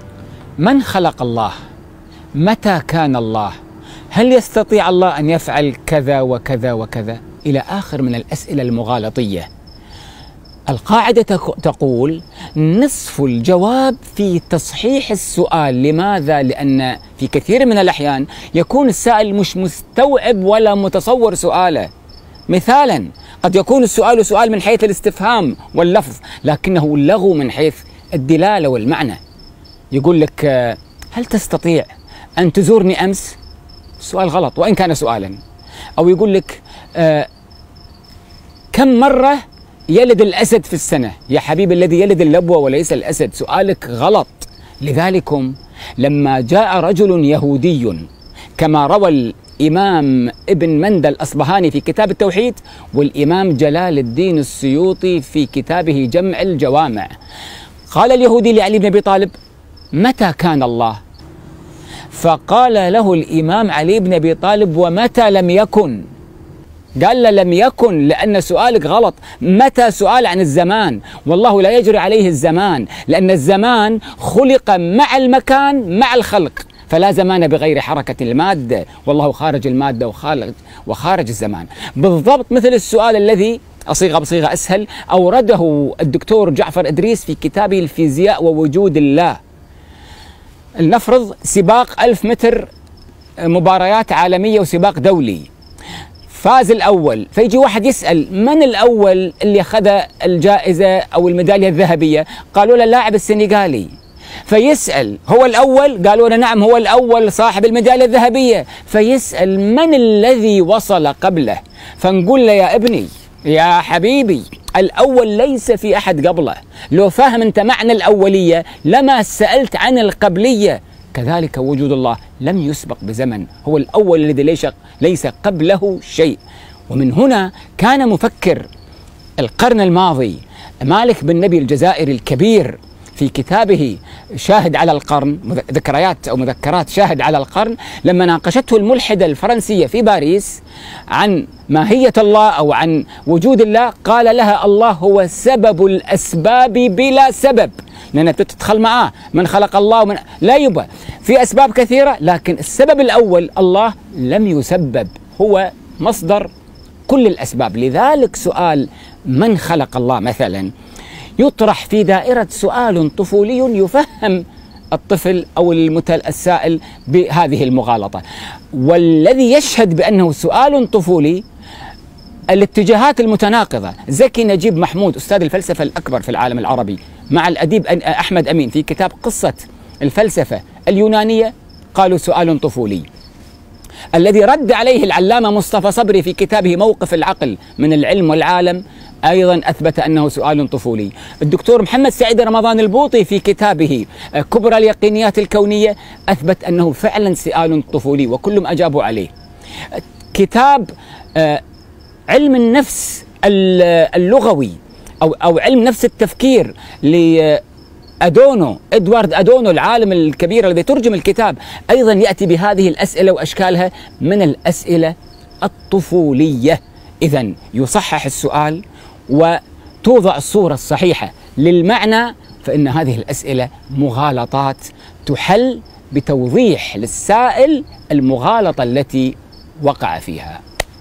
من خلق الله؟ متى كان الله؟ هل يستطيع الله أن يفعل كذا وكذا وكذا؟ إلى آخر من الأسئلة المغالطية. القاعدة تقول نصف الجواب في تصحيح السؤال. لماذا؟ لأن في كثير من الأحيان يكون السائل مش مستوعب ولا متصور سؤاله. مثالا قد يكون السؤال سؤال من حيث الاستفهام واللفظ لكنه لغو من حيث الدلالة والمعنى. يقول لك هل تستطيع أن تزورني أمس؟ سؤال غلط وإن كان سؤالا. أو يقول لك كم مرة يلد الأسد في السنة؟ يا حبيبي الذي يلد اللبوة وليس الأسد. سؤالك غلط. لذلكم لما جاء رجل يهودي كما روى الإمام ابن مندى الأصبهاني في كتاب التوحيد والإمام جلال الدين السيوطي في كتابه جمع الجوامع. قال اليهودي لعلي بن أبي طالب متى كان الله؟ فقال له الإمام علي بن أبي طالب ومتى لم يكن؟ قال له لم يكن لأن سؤالك غلط. متى سؤال عن الزمان؟ والله لا يجري عليه الزمان لأن الزمان خلق مع المكان مع الخلق. فلا زمان بغير حركة المادة والله خارج المادة وخارج, وخارج الزمان. بالضبط مثل السؤال الذي أصيغة بصيغة أسهل. أورده الدكتور جعفر إدريس في كتابه الفيزياء ووجود الله. لنفرض سباق ألف متر مباريات عالمية وسباق دولي. فاز الأول. فيجي واحد يسأل من الأول اللي أخذ الجائزة أو الميدالية الذهبية؟ قالوا له اللاعب السنغالي. فيسأل هو الأول؟ قالوا له نعم هو الأول صاحب الميدالية الذهبية. فيسأل من الذي وصل قبله؟ فنقول له يا ابني يا حبيبي الأول ليس في أحد قبله. لو فاهم أنت معنى الأولية لما سألت عن القبلية كذلك وجود الله لم يسبق بزمن. هو الأول الذي ليس, ليس قبله شيء. ومن هنا كان مفكر القرن الماضي مالك بن نبي الجزائري الكبير. في كتابه شاهد على القرن ذكريات أو مذكرات شاهد على القرن لما ناقشته الملحدة الفرنسية في باريس عن ماهية الله أو عن وجود الله قال لها الله هو سبب الأسباب بلا سبب. لأن تدخل معاه من خلق الله ومن لا يبقى في أسباب كثيرة لكن السبب الأول الله لم يسبب هو مصدر كل الأسباب. لذلك سؤال من خلق الله مثلا؟ يطرح في دائرة سؤال طفولي يفهم الطفل أو السائل بهذه المغالطة. والذي يشهد بأنه سؤال طفولي الاتجاهات المتناقضة. زكي نجيب محمود أستاذ الفلسفة الأكبر في العالم العربي مع الأديب أحمد أمين في كتاب قصة الفلسفة اليونانية قالوا سؤال طفولي. الذي رد عليه العلامة مصطفى صبري في كتابه موقف العقل من العلم والعالم أيضا أثبت أنه سؤال طفولي. الدكتور محمد سعيد رمضان البوطي في كتابه كبرى اليقينيات الكونية أثبت أنه فعلا سؤال طفولي وكلهم أجابوا عليه. كتاب علم النفس اللغوي أو أو علم نفس التفكير أدونو إدوارد أدونو العالم الكبير الذي ترجم الكتاب أيضا يأتي بهذه الأسئلة وأشكالها من الأسئلة الطفولية إذا يصحح السؤال وتوضع الصورة الصحيحة للمعنى فإن هذه الأسئلة مغالطات تحل بتوضيح للسائل المغالطة التي وقع فيها.